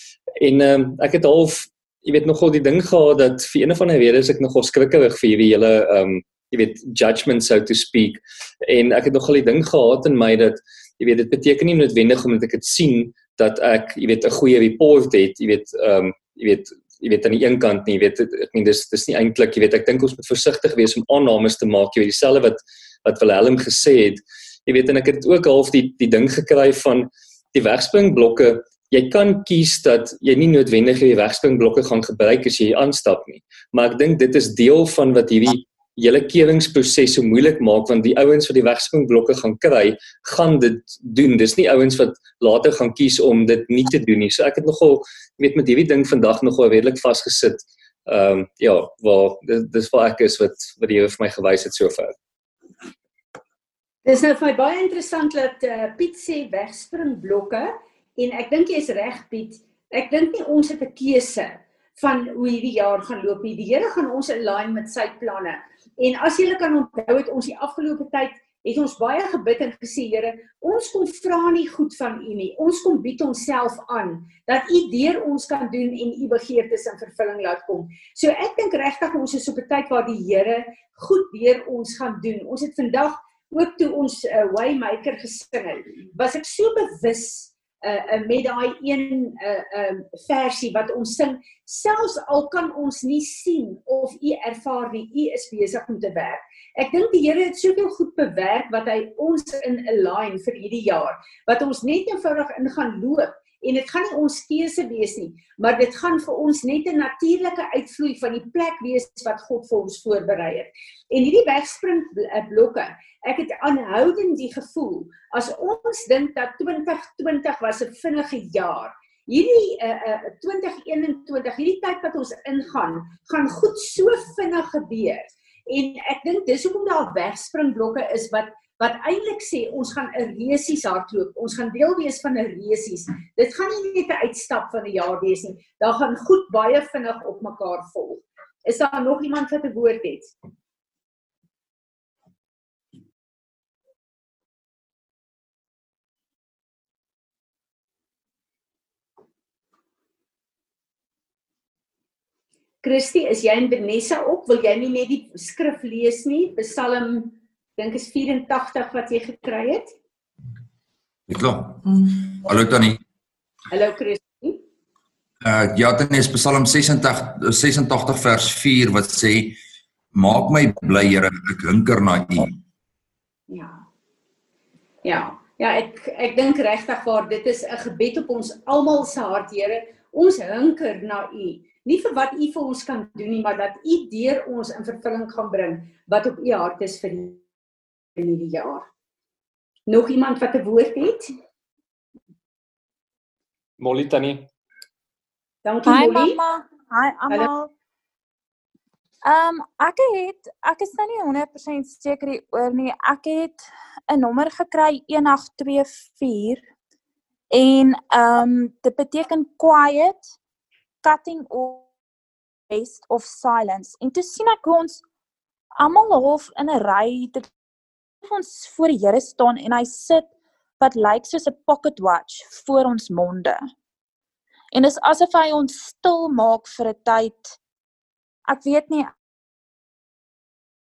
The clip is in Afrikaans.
En ehm um, ek het half jy weet nogal die ding gehad dat vir een van die redes ek nogal skrikkerig vir hierdie hele ehm um, jy weet judgment so to speak. En ek het nogal die ding gehad in my dat jy weet dit beteken nie noodwendig omdat ek dit sien dat ek jy weet 'n goeie report het jy weet ehm um, jy weet jy weet aan die een kant nie jy weet ek meen dis dis nie eintlik jy weet ek dink ons moet versigtig wees om aannames te maak jy weet dieselfde wat wat Willem gesê het. Jy weet en ek het ook half die die ding gekry van die wegspringblokke jy kan kies dat jy nie noodwendig die wegspringblokke gaan gebruik as jy aanstap nie maar ek dink dit is deel van wat hierdie hele kewingsproses so moeilik maak want die ouens wat die wegspringblokke gaan kry, gaan dit doen. Dis nie ouens wat later gaan kies om dit nie te doen nie. So ek het nogal weet met hierdie ding vandag nogal redelik vasgesit. Ehm um, ja, waar dis dis waar ek is wat wat die Here vir my gewys het sover. Dis nou vir my baie interessant dat uh, Piet sê wegspringblokke en ek dink jy's reg Piet. Ek dink nie ons het 'n keuse van hoe hierdie jaar gaan loop nie. Die Here gaan ons align met sy planne. En as julle kan onthou het ons die afgelope tyd het ons baie gebid en gesê Here, ons kom vra nie goed van U nie. Ons kom bied onsself aan dat U deur ons kan doen en U begeertes in vervulling laat kom. So ek dink regtig ons is op 'n tyd waar die Here goed deur ons gaan doen. Ons het vandag ook toe ons uh, Waymaker gesing het, was ek so bewus uh, uh met daai een uh um versie wat ons sing. Selfs al kan ons nie sien of u ervaar nie u is besig om te werk. Ek dink die Here het soveel goed bewerk wat hy ons in align vir hierdie jaar. Wat ons net eenvoudig in gaan loop en dit gaan nie ons keuse wees nie maar dit gaan vir ons net 'n natuurlike uitvloei van die plek wees wat God vir ons voorberei het. En hierdie wegspring blokke ek het aanhoudend die gevoel as ons dink dat 2020 was 'n vinnige jaar hierdie uh, uh, 2021 hierdie tyd wat ons ingaan gaan goed so vinnig gebeur. En ek dink dis hoekom daar wegspringblokke is wat wat eintlik sê ons gaan 'n resies hardloop. Ons gaan deel wees van 'n resies. Dit gaan nie net 'n uitstap van 'n jaar wees nie. Daar gaan goed baie vinnig op mekaar volg. Is daar nog iemand wat 'n woord het? Christy, is jy in Benessa op? Wil jy nie net die skrif lees nie? Psalm dink is 84 wat jy gekry het. Ja, klaar. Mm. Hallo Tannie. Hallo Christie. Uh ja, dan is Psalm 86 86 vers 4 wat sê maak my bly Here, ek hunker na U. Ja. Ja. Ja, ek ek dink regtig waar dit is 'n gebed op ons almal se hart, Here. Ons hunker na U. Nie vir wat U vir ons kan doen nie, maar dat U deur ons in vervulling gaan bring wat op U hart is vir die in hierdie jaar. Nog iemand wat 'n woord het? Molly Tannie. Dankie Molly. Hi mamma. Hi almal. Ehm um, ek het ek is nou nie 100% seker oor nie. Ek het 'n nommer gekry 1824 en ehm um, dit beteken quiet cutting off best of silence. En toe sien ek ons almal half in 'n ry te ons voor die Here staan en hy sit wat lyk soos 'n pocket watch voor ons monde. En dis asof hy ons stil maak vir 'n tyd. Ek weet nie